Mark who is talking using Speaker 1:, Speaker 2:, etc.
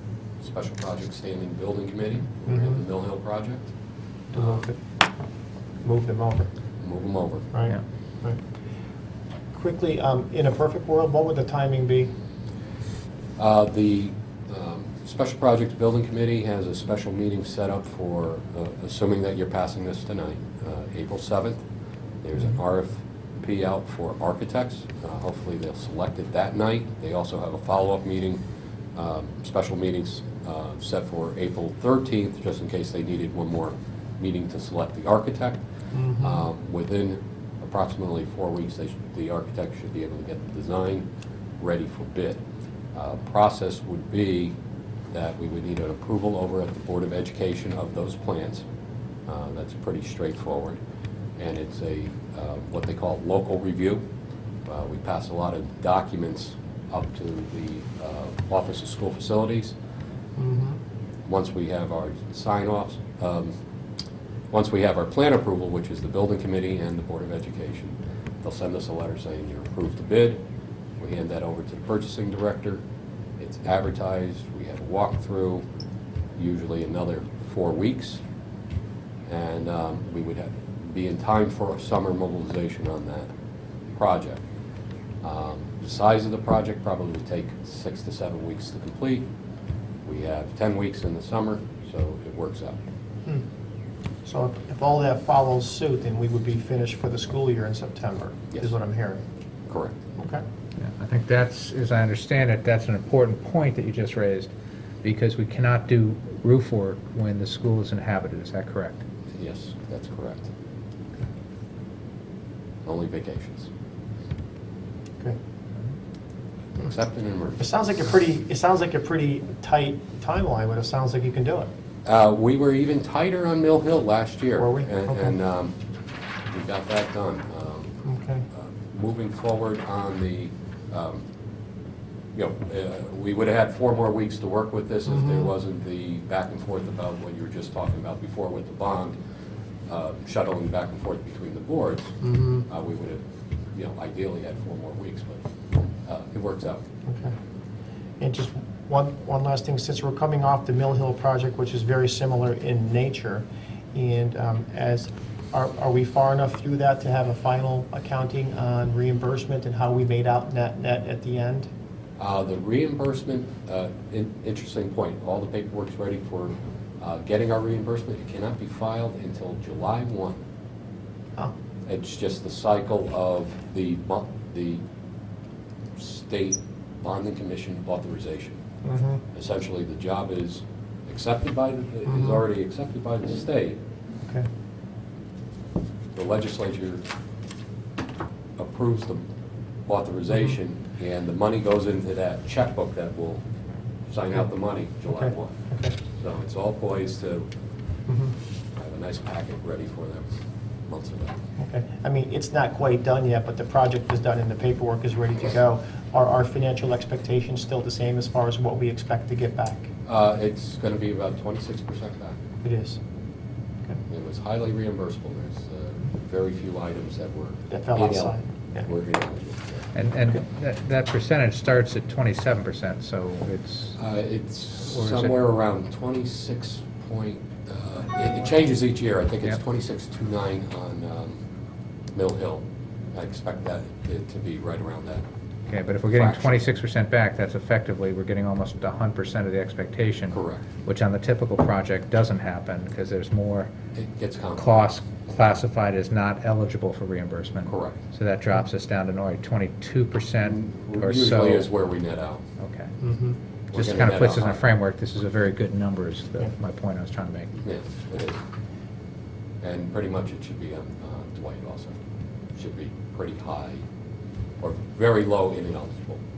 Speaker 1: Special Project Standing Building Committee, and
Speaker 2: Mhm.
Speaker 1: the Mill Hill Project,
Speaker 2: To move it- Move them over,
Speaker 1: move them over.
Speaker 2: right?
Speaker 3: Yeah.
Speaker 2: Right. Quickly, um, in a perfect world, what would the timing be?
Speaker 1: Uh, The um, Special Projects Building Committee has a special meeting set up for, uh, assuming that you're passing this tonight, uh, April 7th. There's an RFP out for architects. Uh, Hopefully, they'll select it that night. They also have a follow-up meeting, um, special meetings uh, set for April 13th, just in case they needed one more meeting to select the architect. Um, Within approximately four weeks, they should- the architect should be able to get the design ready for bid. Uh, Process would be that we would need an approval over at the Board of Education of those plans. Uh, That's pretty straightforward. And it's a, uh, what they call local review. Uh, We pass a lot of documents up to the uh, Office of School Facilities.
Speaker 2: Mhm.
Speaker 1: Once we have our sign-offs, um, once we have our plan approval, which is the building committee and the Board of Education, they'll send us a letter saying you approved the bid. We hand that over to the purchasing director. It's advertised, we have a walkthrough, usually another four weeks. And um, we would have, be in time for summer mobilization on that project. Um, The size of the project probably would take six to seven weeks to complete. We have 10 weeks in the summer, so it works out.
Speaker 2: Hmm. So if- if all that follows suit, then we would be finished for the school year in September, is
Speaker 1: Yes.
Speaker 2: what I'm hearing.
Speaker 1: Correct.
Speaker 2: Okay.
Speaker 3: Yeah, I think that's, as I understand it, that's an important point that you just raised, because we cannot do roof work when the school is inhabited, is that correct?
Speaker 1: Yes, that's correct. Only vacations,
Speaker 2: Good.
Speaker 1: except in an
Speaker 2: It
Speaker 1: emergency.
Speaker 2: sounds like a pretty, it sounds like a pretty tight timeline, but it sounds like you can do it.
Speaker 1: Uh, We were even tighter on Mill Hill last year.
Speaker 2: Were we?
Speaker 1: and-
Speaker 2: Okay.
Speaker 1: And um, we got that done. Um,
Speaker 2: Okay.
Speaker 1: uh, Moving forward on the, um, you know, uh, we would have had four more weeks to work with this if there
Speaker 2: Mhm.
Speaker 1: wasn't the back and forth about what you were just talking about before with the bond, uh, shuttling back and forth between the boards.
Speaker 2: Mhm.
Speaker 1: Uh, We would have, you know, ideally had four more weeks, but uh, it works out.
Speaker 2: Okay. And just one, one last thing, since we're coming off the Mill Hill project, which is very similar in nature, and um, as, are, are we far enough through that to have a final accounting on reimbursement and how we made out net, net at the end?
Speaker 1: Uh, The reimbursement, uh, in- interesting point, all the paperwork's ready for uh, getting our reimbursement. It cannot be filed until July 1.
Speaker 2: Oh,
Speaker 1: It's just the cycle of the, mo- the state bonding commission authorization.
Speaker 2: mhm.
Speaker 1: Essentially, the job is accepted by, the is
Speaker 2: Mhm.
Speaker 1: already accepted by the state.
Speaker 2: okay,
Speaker 1: The legislature approves the authorization,
Speaker 2: Mm-hmm.
Speaker 1: and the money goes into that checkbook that will sign out the money July
Speaker 2: Okay.
Speaker 1: 1.
Speaker 2: okay.
Speaker 1: So it's all poised to
Speaker 2: mhm.
Speaker 1: have a nice packet ready for them months ago.
Speaker 2: Okay, I mean, it's not quite done yet, but the project is done and the paperwork is ready to go. Are our financial expectations still the same as far as what we expect to get back?
Speaker 1: Uh, It's going to be about 26% back.
Speaker 2: It is. Okay.
Speaker 1: It was highly reimbursable. There's uh, very few items that were.
Speaker 2: That fell
Speaker 1: inel-
Speaker 2: outside, yeah.
Speaker 1: Were ineligible.
Speaker 3: And, and that, that percentage starts at twenty-seven percent, so it's,
Speaker 1: Uh, It's
Speaker 3: Or is it-
Speaker 1: somewhere around 26 point, uh, it it changes each year. I think it's
Speaker 3: Yeah.
Speaker 1: 26.29 on um, Mill Hill. I expect that it to be right around that.
Speaker 3: okay, but if we're getting
Speaker 1: Fraction.
Speaker 3: twenty-six percent back, that's effectively, we're getting almost a hundred percent of the expectation.
Speaker 1: Correct.
Speaker 3: Which on the typical project doesn't happen, because there's more
Speaker 1: It gets complicated.
Speaker 3: costs classified as not eligible for reimbursement.
Speaker 1: Correct.
Speaker 3: So that drops us down to nearly twenty-two percent or
Speaker 1: Mm,
Speaker 3: so.
Speaker 1: Usually is where we net out.
Speaker 3: Okay.
Speaker 2: Mm-hmm.
Speaker 1: We're
Speaker 3: Just
Speaker 1: gonna
Speaker 3: kind
Speaker 1: net
Speaker 3: of puts
Speaker 1: out
Speaker 3: us in a
Speaker 1: high.
Speaker 3: framework, this is a very good number, is the-
Speaker 2: Yeah.
Speaker 3: my point I was trying to make.
Speaker 1: Yeah, it is. And pretty much it should be on uh, Dwight also. Should be pretty high or very low in ineligible.